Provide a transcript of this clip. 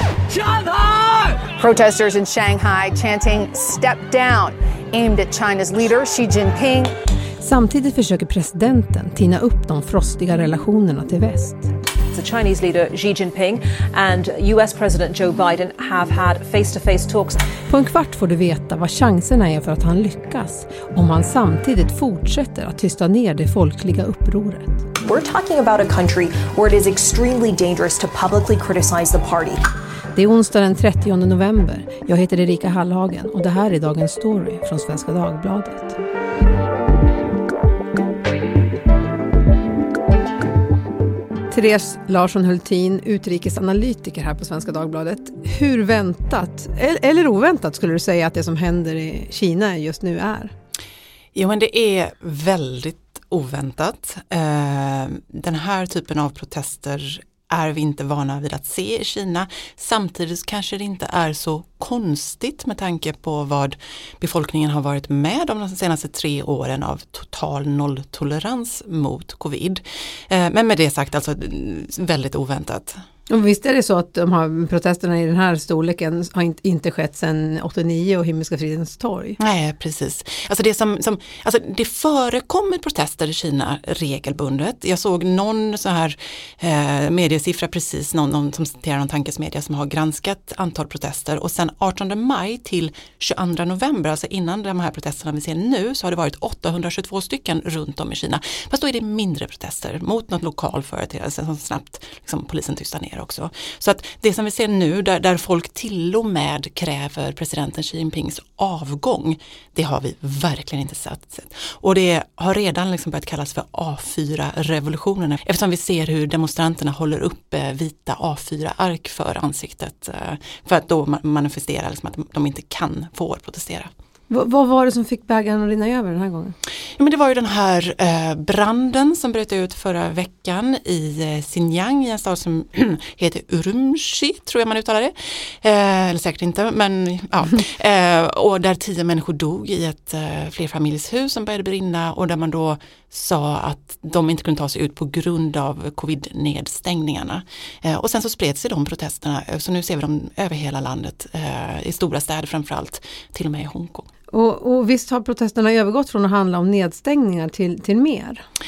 Protesters in Shanghai chanting step down aimed at China's leader Xi Jinping. Samtidigt försöker presidenten tina upp de frostiga relationerna till väst. The Chinese leader Xi Jinping and US President Joe Biden have had face-to-face talks. På en kvart får du veta vad chanserna är för att han lyckas om han samtidigt fortsätter att tysta ner det folkliga upproret. We're talking about a country where it is extremely dangerous to publicly criticize the party. Det är onsdag den 30 november. Jag heter Erika Hallhagen och det här är dagens story från Svenska Dagbladet. Therese Larsson Hultin, utrikesanalytiker här på Svenska Dagbladet. Hur väntat, eller oväntat skulle du säga att det som händer i Kina just nu är? Jo men det är väldigt oväntat. Eh, den här typen av protester är vi inte vana vid att se i Kina. Samtidigt kanske det inte är så konstigt med tanke på vad befolkningen har varit med om de senaste tre åren av total nolltolerans mot covid. Eh, men med det sagt alltså väldigt oväntat. Och visst är det så att de här protesterna i den här storleken har inte, inte skett sedan 89 och Himmelska fridens torg? Nej, precis. Alltså det, som, som, alltså det förekommer protester i Kina regelbundet. Jag såg någon så här eh, mediesiffra precis, någon, någon som citerar någon tankesmedia som har granskat antal protester och sen 18 maj till 22 november, alltså innan de här protesterna vi ser nu, så har det varit 822 stycken runt om i Kina. Fast då är det mindre protester mot något lokal företeelse som snabbt liksom, polisen tystar ner också. Så att det som vi ser nu där, där folk till och med kräver presidenten Xi Jinpings avgång, det har vi verkligen inte sett. Och det har redan liksom börjat kallas för A4-revolutionen eftersom vi ser hur demonstranterna håller upp eh, vita A4-ark för ansiktet eh, för att då manifestera liksom att de inte kan få protestera. V vad var det som fick bägaren att rinna över den här gången? Ja, men det var ju den här eh, branden som bröt ut förra veckan i eh, Xinjiang i en stad som heter Urumqi, tror jag man uttalar det. Eh, eller säkert inte, men ja. Eh, och där tio människor dog i ett eh, flerfamiljshus som började brinna och där man då sa att de inte kunde ta sig ut på grund av covid-nedstängningarna. Eh, och sen så spred sig de protesterna, så nu ser vi dem över hela landet, i stora städer framförallt, till och med i Hongkong. Och, och, visst har protesterna övergått från att handla om nedstängningar till, till mer?